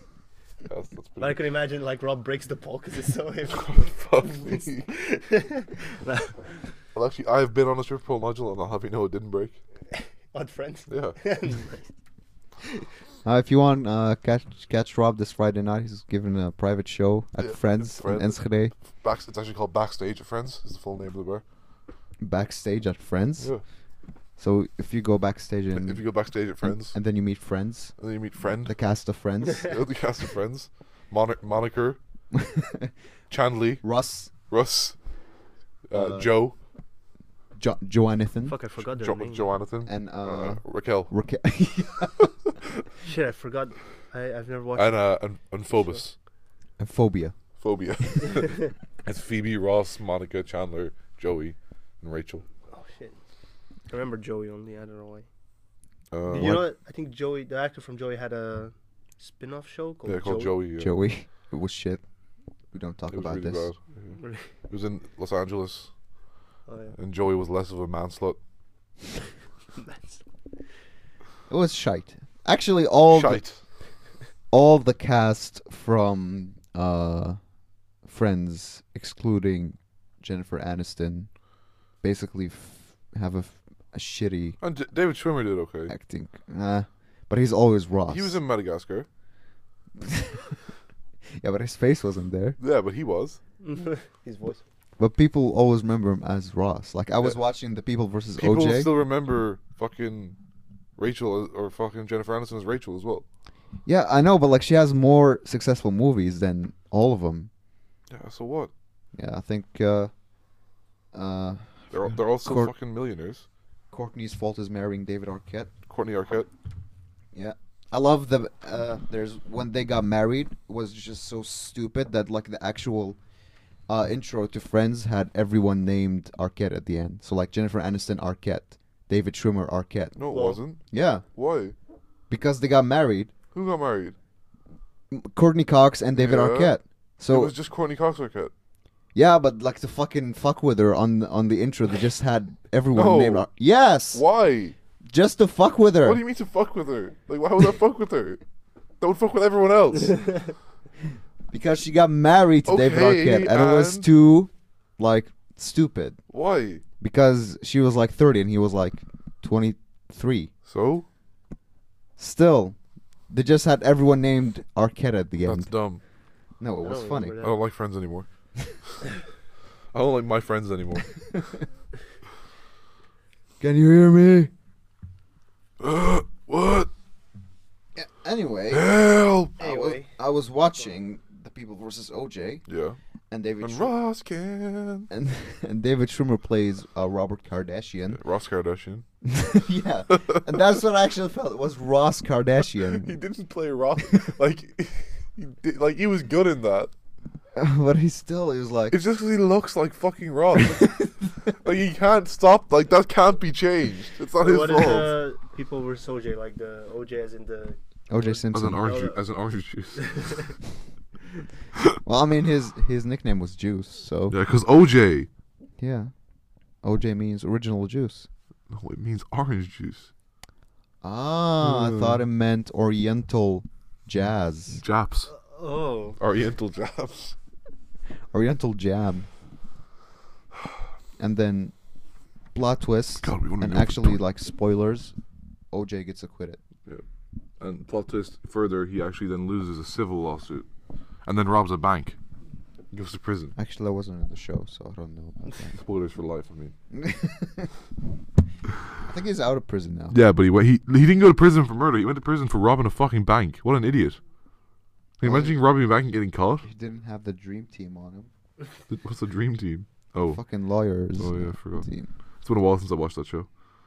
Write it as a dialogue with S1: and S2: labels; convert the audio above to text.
S1: that's
S2: But I
S1: pretty
S2: can imagine like Rob breaks the pole because it's so heavy.
S1: Fuck me. Well, actually, I've been on a strip pole nodule, and I'll have you know it didn't break.
S2: On friends.
S1: Yeah.
S3: Uh, if you want uh, catch catch Rob this Friday night, he's giving a private show at
S1: Yeah, at
S3: Friends in
S1: Friends.
S3: Enschede.
S1: Back, it's actually called Backstage at Friends. Is the full name of the bar.
S3: Backstage at Friends.
S1: Yeah.
S3: So if you go backstage and
S1: If you go backstage at Friends,
S3: Mm-hmm. and then you meet Friends,
S1: and then you meet Friend,
S3: the cast of Friends,
S1: the cast of Friends, Mon- Moniker, Chandley,
S3: Russ,
S1: Russ, uh, Joe,
S3: jo- Joannathan,
S2: Fuck, I forgot their
S1: jo-
S2: name.
S1: Joannathan,
S3: and uh,
S1: uh, Raquel,
S3: Raquel.
S2: Shit, I forgot. I, I've never watched.
S1: and uh, and, and Phobos,
S3: and Phobia.
S1: Phobia. it's Phoebe, Ross, Monica, Chandler, Joey, and Rachel.
S2: oh shit. I remember Joey only. I don't know why.
S1: Uh,
S2: Did you know what? I think Joey, the actor from Joey, had a spin-off show called,
S1: yeah, called Joey. yeah.
S3: Joey, it was shit. We don't talk
S1: It was
S3: about
S1: really
S3: this.
S1: bad. Yeah. It was in Los Angeles,
S2: Oh yeah.
S1: and Joey was less of a man slut.
S2: That's-
S3: It was shite. Actually, all the,
S1: Shite.
S3: all the cast from uh, Friends, excluding Jennifer Aniston, basically f- have a, f- a shitty
S1: And D- David Schwimmer did okay.
S3: acting. Uh, but he's always Ross.
S1: He was in Madagascar.
S3: yeah, but his face wasn't there.
S1: Yeah, but he was.
S2: His voice.
S3: But people always remember him as Ross. Like I was watching The People versus
S1: People
S3: OJ.
S1: still remember fucking Rachel or fucking Jennifer Aniston as Rachel as well.
S3: yeah, I know, but like she has more successful movies than all of them.
S1: Yeah, so what?
S3: Yeah, I think uh, uh,
S1: They're all, they're all still
S3: Cor-
S1: fucking millionaires.
S3: Courtney's fault is marrying David Arquette.
S1: Courtney Arquette.
S3: Yeah. I love the uh, there's when they got married was just so stupid that like the actual uh, intro to Friends had everyone named Arquette at the end. So like Jennifer Aniston Arquette, David Schwimmer Arquette.
S1: No, it
S2: Well-
S1: wasn't.
S3: Yeah,
S1: Why?
S3: because they got married,
S1: Who got married?
S3: Courtney Cox and David
S1: Yeah.
S3: Arquette.
S1: it
S3: So
S1: was just Courtney Cox Arquette.
S3: yeah, but like to fucking fuck with her on on the intro, they just had everyone
S1: No.
S3: named. Ar- yes,
S1: Why?
S3: just to fuck with her.
S1: What do you mean to fuck with her? Like, why would I fuck with her? Don't fuck with everyone else.
S3: Because she got married to David
S1: Okay,
S3: Arquette, and, it was
S1: and-
S3: too, like, stupid.
S1: Why?
S3: Because she was like 30 and he was like 23.
S1: So
S3: Still, they just had everyone named Arquette at the
S1: that's
S3: end.
S1: dumb.
S3: No, it
S2: I
S3: was
S2: don't
S3: funny.
S2: remember
S1: I don't like friends anymore. I don't like my friends anymore.
S3: Can you hear me?
S1: what?
S3: Anyway,
S1: Help!
S3: I was, I was watching The People versus OJ,
S1: Yeah.
S3: and David
S1: And
S3: Schwimmer,
S1: Ross can.
S3: and, and David Schwimmer plays uh, Robert Kardashian.
S1: Ross Kardashian.
S3: yeah, and that's what I actually felt was Ross
S1: He
S3: Kardashian,
S1: didn't play Ross. like, he did, like he was good in that.
S3: but he still he was like,
S1: It's just 'cause he looks like fucking Ross. like he can't stop. Like that can't be changed. It's not his
S2: What uh, is
S1: fault.
S2: the people were OJ like the OJ as in the
S3: OJ Simpson.
S2: orange ju- as
S1: an orange juice.
S3: Well, I mean, his his nickname was Juice, so
S1: yeah, because OJ.
S3: yeah. OJ means original juice.
S1: No, it means orange juice.
S3: Ah, I thought it meant Oriental jazz,
S1: Japs.
S2: oh
S1: Oriental Japs.
S3: Oriental jam, and then plot twist,
S1: God, we wanna
S3: and
S1: know for
S3: actually
S1: twen-
S3: like spoilers. OJ gets acquitted.
S1: And plot twist further, he actually then loses a civil lawsuit, and then robs a bank. Goes to prison.
S3: Actually, I wasn't in the show, so I don't know. About that.
S1: Spoilers for life. I mean.
S3: I think he's out of prison now.
S1: Yeah, but he went, he he didn't go to prison for murder. He went to prison for robbing a fucking bank. What an idiot! Can you imagine robbing a bank and getting caught?
S3: He didn't have the dream team on him.
S1: Th- What's the dream team? Oh,
S3: Fucking lawyers.
S1: oh yeah, I forgot.
S3: Team.
S1: It's been a while since I watched that show.